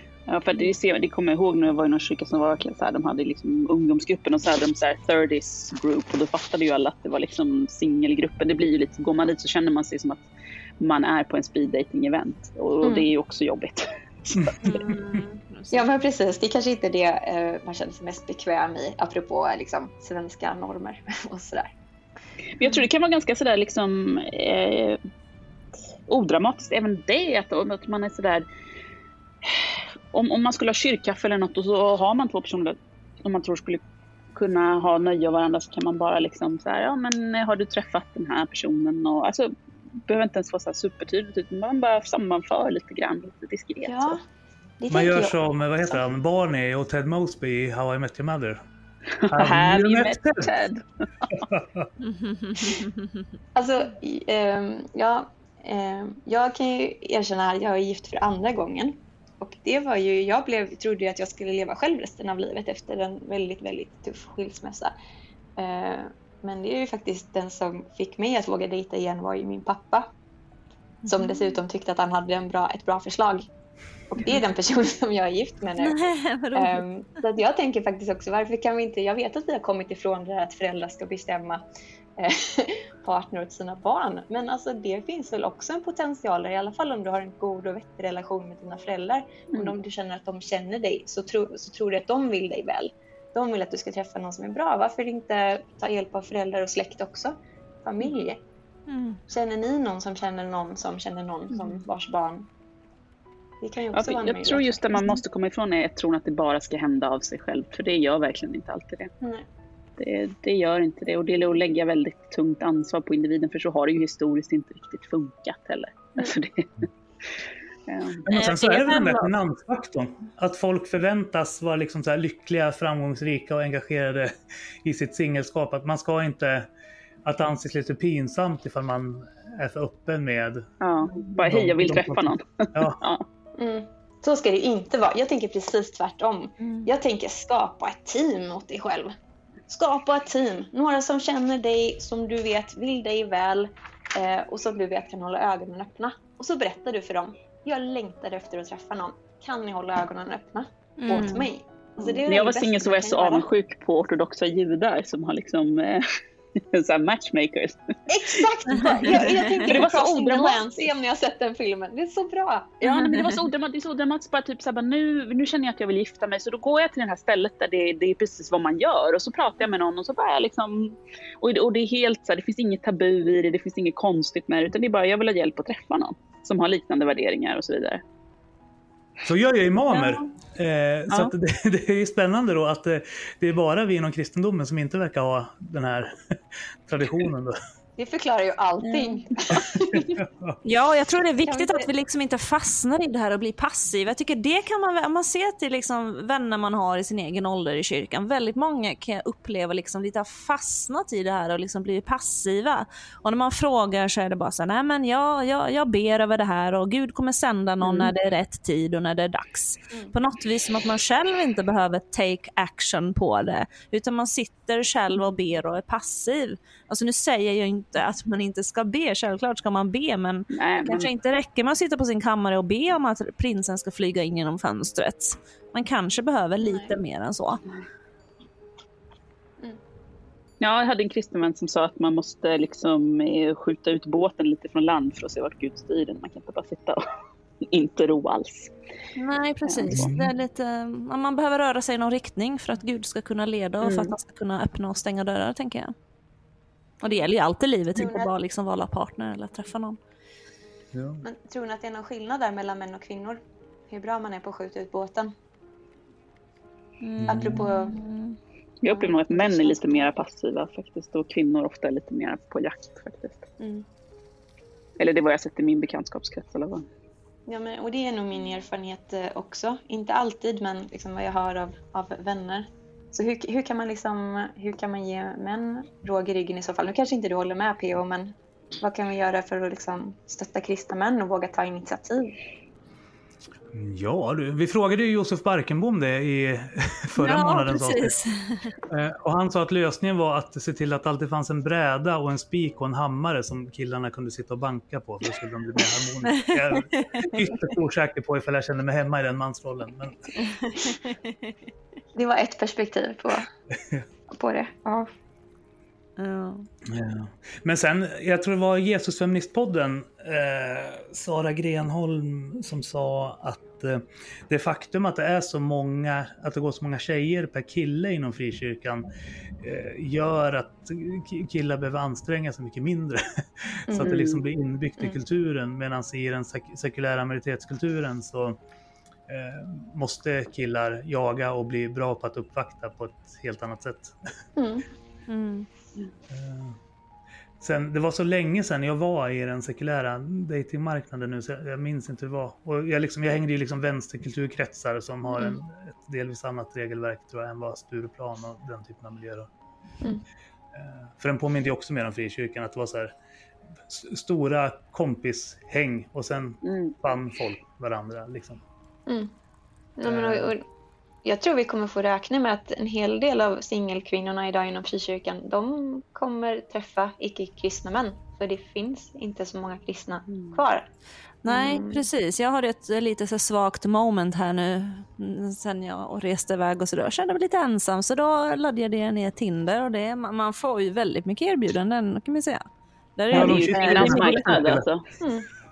Ja, för det, ser, det kommer jag ihåg när jag var i någon kyrka som var verkligen så här, de hade liksom ungdomsgruppen och så hade de så här 30s group och då fattade ju alla att det var liksom singelgruppen. Det blir ju lite, går man dit så känner man sig som att man är på en speed dating event och Mm. det är ju också jobbigt. Mm. Ja men precis, det kanske inte är det eh, man känner sig mest bekväm i apropå eh, liksom, svenska normer och sådär. Men jag tror det kan vara ganska sådär liksom eh, odramatiskt även det att, att man är sådär om, om man skulle ha kyrkkaffe eller något och så har man två personer som man tror skulle kunna ha nöje av varandra så kan man bara liksom så här, ja men har du träffat den här personen och alltså behöver inte ens vara så här supertydligt utan man bara sammanför lite grann, lite diskret. Ja, Man gör jag som, vad heter han, Barney och Ted Mosby i How I Met Your Mother. Have you met Ted? Ted? Alltså, ehm, ja, ehm, jag kan ju erkänna att jag är gift för andra gången. Och det var ju, jag blev, trodde ju att jag skulle leva själv resten av livet efter en väldigt, väldigt tuff skilsmässa. Eh, men det är ju faktiskt den som fick mig att våga dejta igen var ju min pappa. Som dessutom tyckte att han hade en bra, ett bra förslag. Och det är den personen som jag är gift med nu. Nej. Ehm, så att jag tänker faktiskt också, varför kan vi inte, jag vet att vi har kommit ifrån det här att föräldrar ska bestämma partner åt sina barn. Men alltså det finns väl också en potential där, i alla fall om du har en god och vettig relation med dina föräldrar. Mm. Om du känner att de känner dig så, tro, så tror du att de vill dig väl. De vill att du ska träffa någon som är bra. Varför inte ta hjälp av föräldrar och släkt också? Familj. Mm. Känner ni någon som känner någon som känner någon som vars barn? Det kan ju Ja, jag tror just det man måste komma ifrån är tron att det bara ska hända av sig själv. För det gör verkligen inte alltid det. Nej. Det, det gör inte det och det är att lägga väldigt tungt ansvar på individen för så har det ju historiskt inte riktigt funkat heller. Alltså det, ja. Men sen så Eh, är det den där finansfaktorn. Att folk förväntas vara liksom så här lyckliga, framgångsrika och engagerade i sitt singelskap. Att man ska inte... Att det anses lite pinsamt ifall man är för öppen med... ja, bara hej jag vill de- träffa någon. Ja, Ja. Mm. Så ska det inte vara. Jag tänker precis tvärtom. Mm. Jag tänker skapa ett team åt dig själv. Skapa ett team. Några som känner dig, som du vet vill dig väl eh, och som du vet kan hålla ögonen öppna. Och så berättar du för dem. Jag längtar efter att träffa någon. Kan ni hålla ögonen öppna Mm. åt mig? Alltså, När jag var singel så var jag så avundsjuk på ortodoxa judar som har liksom eh, så matchmakers. Exakt! Jag, jag tänker Det var så odramatiskt. När jag sett den filmen. Det är så bra. Ja, men det var så odramatiskt, odramatiskt bara typ så här, bara, nu, nu känner jag att jag vill gifta mig så då går jag till det här stället där det, det är precis vad man gör och så pratar jag med någon och så bara liksom och, det- och det är helt så här, det finns inget tabu i det, det finns inget konstigt med det utan det är bara jag vill ha hjälp att träffa någon som har liknande värderingar och så vidare. Så gör ju imamer. Eh, så Ja. det, det är spännande då att eh, det är bara vi inom kristendomen som inte verkar ha den här traditionen. Då. Det förklarar ju allting. Ja, jag tror det är viktigt att vi liksom inte fastnar i det här och blir passiva. Jag tycker det kan man, man ser till liksom vänner man har i sin egen ålder i kyrkan, väldigt många kan jag uppleva liksom lite har fastnat i det här och liksom blivit passiva. Och när man frågar så är det bara så här, nej men jag, jag, jag ber över det här och Gud kommer sända någon när det är rätt tid och när det är dags. På något vis som att man själv inte behöver take action på det, utan man sitter själv och ber och är passiv. Alltså nu säger jag inte att man inte ska be, självklart ska man be, men Nej, men, kanske inte räcker med att sitta på sin kammare och be om att prinsen ska flyga in genom fönstret. Man kanske behöver lite mer än så. ja, jag hade en kristen vän som sa att man måste liksom eh, skjuta ut båten lite från land för att se vart Gud styr den. Man kan inte bara sitta och inte ro alls. Nej, precis. Det är lite, man behöver röra sig i någon riktning för att Gud ska kunna leda och för att han ska kunna öppna och stänga dörrar, tänker jag. Och det gäller ju allt i livet, inte bara liksom vala partner eller träffa någon. Men tror ni att det är någon skillnad där mellan män och kvinnor? Hur bra man är på att skjuta ut båten? Mm. Apropå... Jag upplever nog att män är lite mer passiva faktiskt och kvinnor ofta är lite mer på jakt faktiskt. Mm. Eller det var jag sett i min bekantskapskrets i alla fall. Ja, men, och det är nog min erfarenhet eh, också. Inte alltid, men liksom vad jag hör av, av vänner. Så hur, hur, kan man liksom, hur kan man ge män råg i ryggen i så fall? Nu kanske inte du håller med PO, men vad kan vi göra för att liksom stötta kristna män och våga ta initiativ? Ja, du, vi frågade ju Josef Barkenbom det i förra ja, avsnitt. precis. Eh, Och han sa att lösningen var att se till att det alltid fanns en bräda och en spik och en hammare som killarna kunde sitta och banka på. För då skulle de bli mer harmoniska. Jag är ytterst osäker på ifall jag känner mig hemma i den mansrollen. Men Det var ett perspektiv på, på det. Ja. Ja. Ja. Men sen, jag tror det var Jesusfeministpodden, eh, Sara Grenholm, som sa att eh, det faktum att det är så många, att det går så många tjejer per kille inom frikyrkan eh, gör att ki- killar behöver anstränga sig mycket mindre. så att det liksom blir inbyggt i kulturen medan i den sek- sekulära majoritetskulturen så eh, måste killar jaga och bli bra på att uppvakta på ett helt annat sätt. Mm. Mm. Eh, Sen, det var så länge sedan jag var i den sekulära datingmarknaden nu så jag, jag minns inte hur det var. Och jag, liksom, jag hängde i liksom vänsterkulturkretsar som har en, ett delvis annat regelverk tror jag än vad Stureplan och den typen av miljöer. Mm. Eh, För den påminner ju också mer om frikyrkan, att det var så här stora kompishäng och sen Mm. fann folk varandra. Liksom. Mm. Nej, men, och, och, jag tror vi kommer få räkna med att en hel del av singelkvinnorna idag inom frikyrkan, de kommer träffa icke-kristna män. För det finns inte så många kristna kvar. Nej, Mm. precis. Jag har ett lite så svagt moment här nu mm, sen jag reste iväg och så då. Jag kände mig lite ensam så då laddade jag ner Tinder och det, man man får ju väldigt mycket erbjudanden kan man säga. Där Ja, är Det det ju kvinnans marknad alltså.